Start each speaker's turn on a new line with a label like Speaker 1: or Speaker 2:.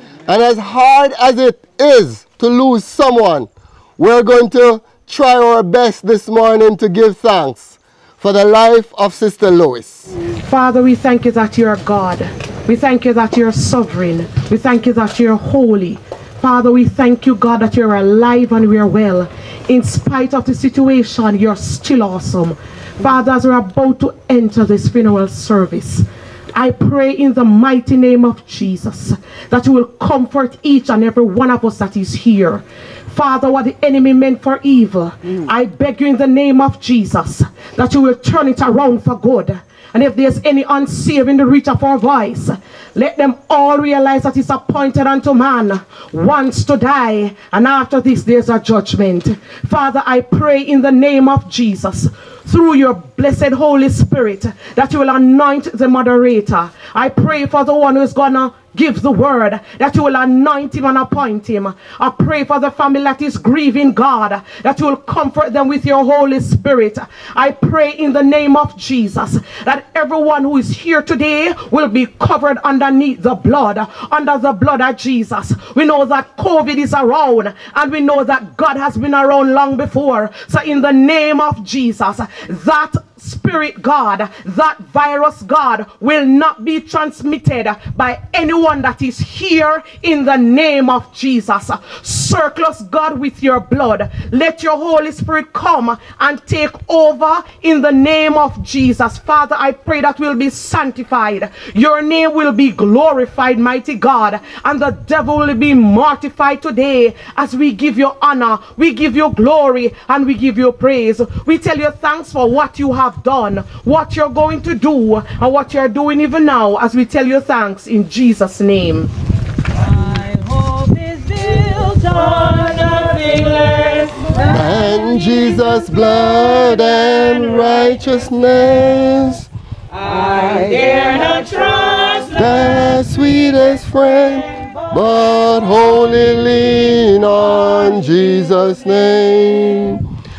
Speaker 1: And as hard as it is to lose someone, we're going to try our best this morning to give thanks for the life of Sister Lewis.
Speaker 2: Father, we thank you that you're God. We thank you that you're sovereign. We thank you that you're holy. Father, we thank you, God, that you're alive and we're well. In spite of the situation, you're still awesome. Father, as we're about to enter this funeral service, I pray in the mighty name of Jesus that you will comfort each and every one of us that is here. Father, what the enemy meant for evil, mm. I beg you in the name of Jesus that you will turn it around for good. And if there's any unsaved in the reach of our voice, let them all realize that it's appointed unto man once to die, and after this there's a judgment. Father, I pray in the name of Jesus through your blessed Holy Spirit that you will anoint the moderator. I pray for the one who's gonna give the word that you will anoint him and appoint him. I pray for the family that is grieving God that you will comfort them with your Holy Spirit. I pray in the name of Jesus that everyone who is here today will be covered underneath the blood, under the blood of Jesus. We know that COVID is around and we know that God has been around long before. So in the name of Jesus, that spirit God, that virus God will not be transmitted by anyone that is here in the name of Jesus. Circle us, God, with your blood. Let your Holy Spirit come and take over in the name of Jesus. Father, I pray that we'll be sanctified. Your name will be glorified, mighty God, and the devil will be mortified today as we give you honor, we give you glory, and we give you praise. We tell you thanks for what you have done, what you're going to do, and what you're doing even now as we tell you thanks in Jesus' name.
Speaker 3: My hope is built on nothing less
Speaker 1: And Jesus' blood and righteousness,
Speaker 3: I dare not trust
Speaker 1: the sweetest friend, but wholly lean on Jesus' name.